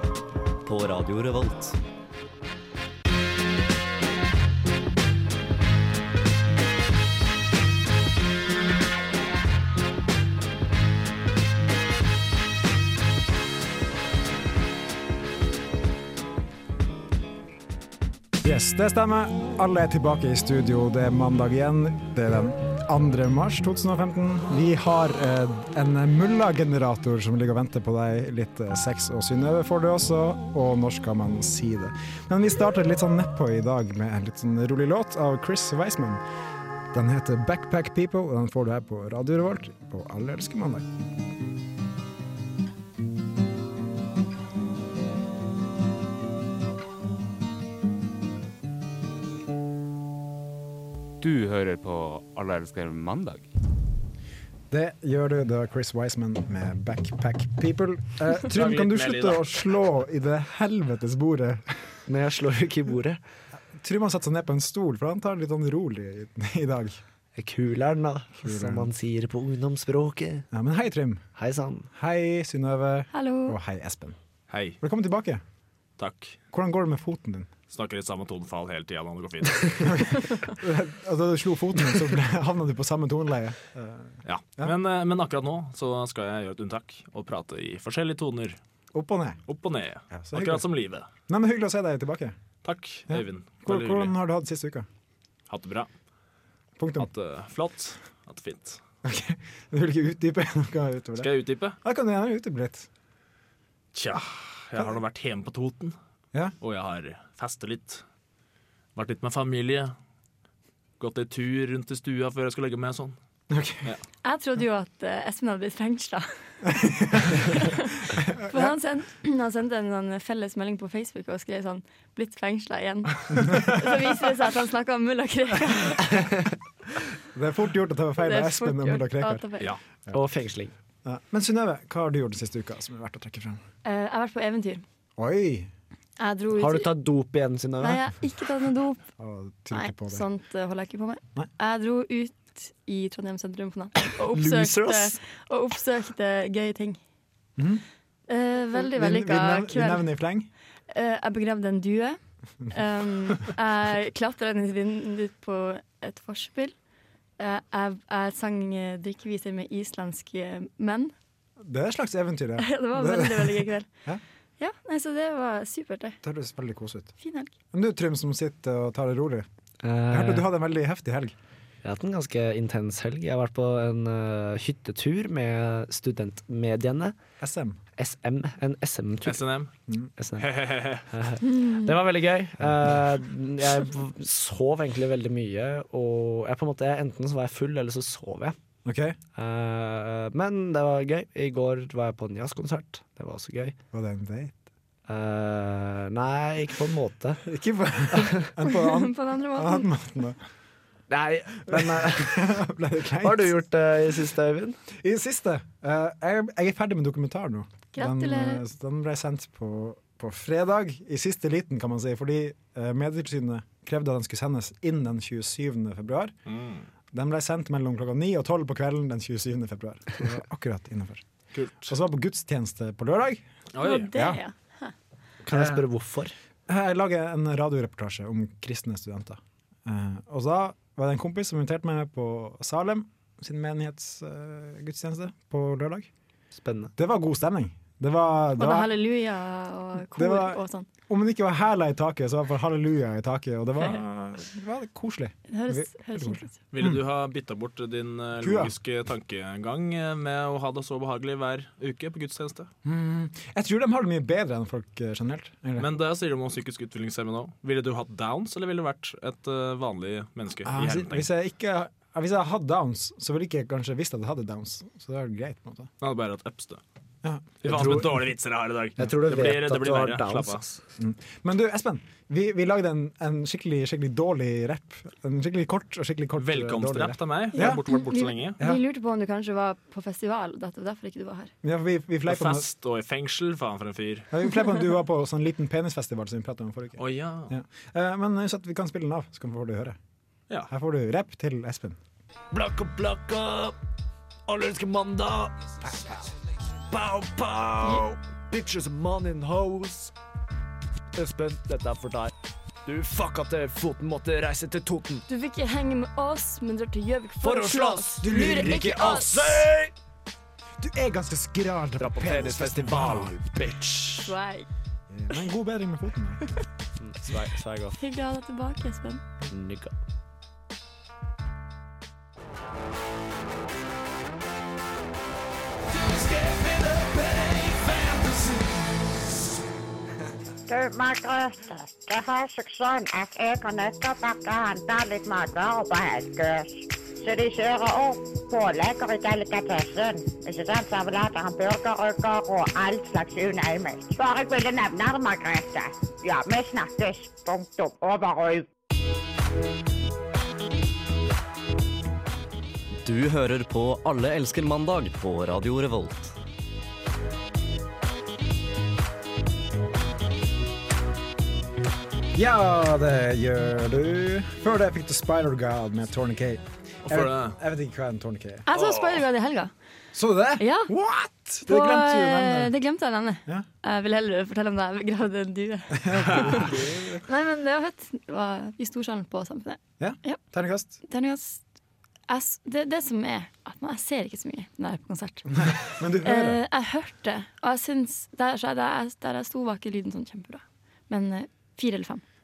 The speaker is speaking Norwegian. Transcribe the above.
På Radio Revolt. Yes, det stemmer. Alle er tilbake i studio. Det er mandag igjen. Det er den 2. mars 2015. Vi har eh, en mulla-generator som ligger og venter på deg. Litt eh, sex og Synnøve får du også, og når skal man si det? Men vi starter litt sånn nedpå i dag med en litt sånn rolig låt av Chris Weisman. Den heter 'Backpack People', og den får du her på Radio Revolt på Alle elsker mandag. Du hører på Alle elsker mandag. Det gjør du, det var Chris Wiseman med 'Backpack People'. Eh, Trym, Lag litt kan du mer lyd, slutte da. å slå i det helvetes bordet? Men jeg slår jo ikke i bordet. Trym har satt seg ned på en stol, for han tar det litt sånn rolig i, i dag. Kuleren, da, Kuleren. som man sier på ungdomsspråket. Ja, men hei, Trym. Hei sann. Hei, Synnøve. Hallo. Og hei, Espen. Hei, Velkommen tilbake. takk. Hvordan går det med foten din? Snakker i samme tonefall hele tida når det går fint. Altså, da du slo foten din, så ble- havna du på samme toneleie. Ja. Men, eh, men akkurat nå så skal jeg gjøre et unntak og prate i forskjellige toner. Opp og ned. Opp og ned. så hyggelig. akkurat som livet. Nei, men Hyggelig å se deg tilbake. Takk, Ja. Øyvind. Hvor, Veldig hvordan hyggelig. har du hatt det siste uka? Hatt det bra. Punktum. Hatt det flott. Hatt det fint. Du vil ikke utdype noe utover det? Skal jeg utdype? Da kan du gjerne utdype litt. Tja, jeg har nå vært hjemme på Toten. Ja. Og jeg har festet litt. Vært litt med familie. Gått en tur rundt i stua før jeg skal legge meg og sånn. Ok. Jeg trodde jo at eh, Espen hadde blitt fengsla. For han, send, han sendte en sånn felles melding på Facebook og skrev sånn 'blitt fengsla igjen'. Så viser det seg at han snakka om mulla Krekar. Det er fort gjort å ta feil Det av er Espen fort og mulla gjort å Krekar. ta feil. Ja. Og fengsling. Ja. Men Synnøve, hva har du gjort den siste uka som er verdt å trekke frem? Eh, jeg har vært på eventyr. Oi! Jeg dro ut Har du tatt dop igjen, Synnøve? Nei, jeg har ikke tatt noe dop. Å, trykker Nei, på det. sånt eh, holder jeg ikke på med. Nei. Jeg dro ut i Trondheim sentrum på natta og Loser, oppsøkte, ass. og oppsøkte gøye ting. Mhm. Eh, veldig Vi- vi vellykka nev- Vi kveld. nevner i fleng. Eh, jeg begravde en due. Um, jeg klatra ned i vinduet på et forspill. Eh, jeg, jeg sang eh, drikkeviser med islandske menn. Det er et slags eventyr, det. Det var en veldig veldig gøy kveld. Ja. Ja, nei, Så det var supert, det. Det høres veldig koselig ut. Fin helg. Men du, Trym, som sitter og tar det rolig. Jeg Eh, hørte du hadde en veldig heftig helg. jeg har hatt en ganske intens helg. Jeg har vært på en eh, hyttetur med studentmediene. SM. SM. En SM-tur. SNM. SNM. Det var veldig gøy. Eh, jeg sov egentlig veldig mye, og jeg på en måte, enten så var jeg full, eller så sov jeg. OK? Eh, men det var gøy. I går var jeg på en jazzkonsert. Det var også gøy. Var det en date? Eh, nei, ikke på en måte. Ikke på en på på annen, den andre måten. annen måte. nå. Nei, men eh, Ble det kleint? Hva har du gjort eh, i siste, Øyvind? I det siste. eh, jeg, jeg er ferdig med dokumentar nå. Den, Gratulerer. eh, så den ble sendt på, på fredag, i siste liten, kan man si. Fordi eh, Medietilsynet krevde at den skulle sendes innen den 27. februar. Mm. Den ble sendt mellom klokka 9 og 12 på kvelden den 27. februar. Så det var akkurat innenfor. Kult. Og så var jeg på gudstjeneste på lørdag. Det Oi. var det, ja. Kan jeg spørre hvorfor? Jeg lager en radioreportasje om kristne studenter. Eh, og da var det en kompis som inviterte meg med på Salem sin menighetsgudstjeneste på lørdag. Spennende. Det var god stemning. Det var, Og det da var, halleluja og Det kor var- og sånn. om det ikke var hæla i taket, så var det i hvert fall halleluja i taket. Og det var, det var koselig. Det høres, høres fint ut. Ville du ha bytta bort din eh, Kua. logiske tankegang eh, med å ha det så behagelig hver uke på gudstjeneste? Mm, Jeg tror de har det mye bedre enn folk eh, generelt. egentlig. Men det sier de om psykisk utviklingshemmede òg. Ville du hatt downs, eller ville du vært et eh, vanlig menneske? Ah, i hvis, hermetegn? hvis jeg ikke ja, hvis jeg hadde hatt downs, så ville ikke jeg kanskje visst at jeg hadde downs. Så det var greit på en måte Jeg hadde bare hatt ups, det. ja. Fy faen, som dårlige vitser jeg har i dag. Jeg tror du det blir, vet det at blir du har verre. Slapp av. downs. Mm. Men du, Espen. Vi, vi lagde en, en skikkelig skikkelig dårlig rap. En skikkelig kort og skikkelig kort eh, dårlig Velkomstrapp rap. til meg. Jeg Ja. har bort, bort, bort så lenge. Ja. Vi lurte på om du kanskje var på festival, og det var derfor ikke du var her. Ja, for vi, vi På fleipa med- fest og i fengsel, faen for en fyr. ja, vi fleipa med at du var på sånn liten penisfestival som vi pratet om forrige uke. Å ja. Ja. Eh, Men så at vi kan spille den av, så kan- får du høre. Ja. Her får du rap til Espen. Blakka, blakka. Allelske mandag! Pow, pow! Bitches and man in hoes. Espen, dette er for deg. Du fucka til foten, måtte reise til Toten. Du vil ikke henge med oss, men drar til Gjøvik For å slåss, du lurer ikke oss! Hey! Du er ganske skral Dra på penisfestival, bitch. Swag. Eh, Men god bedring med foten. Sveig off, Hyggelig å ha deg tilbake, Espen. nigga. Du, Margrethe, det har seg sånn at jeg og Nøtterbakke handler litt matvarer på Helgøs. Så de kjører opp pålegger i delikatessen. Ikke sant? Servelater, hamburgerrygger og all slags unøyelig. Bare jeg ville nevne det, Margrethe. Ja, vi snakkes. Punktum. Over og ut. Du hører på Alle elsker mandag på Radio Revolt. Ja, det gjør du. Før det fikk du Spider God med Tourniquet. Og Jeg, for vet- det jeg vet ikke hva en tourniquet er. Jeg så Spider-God i helga. Så du det? Ja. What?! Det På, glemte du å eh, nevne. det glemte jeg å nevne. Ja. Jeg vil heller fortelle om da jeg begravde en due. Nei, men det var fett. Det var i storsalen på Samfunnet. Terningkast. Terningkast jeg s- det, det som er at man, jeg ser ikke så mye når jeg er på konsert. Men du hører. Eh, jeg hørte, og jeg syns Der, så jeg- der, jeg- der jeg sto, var ikke lyden sånn kjempebra. Men eh, fire eller fem.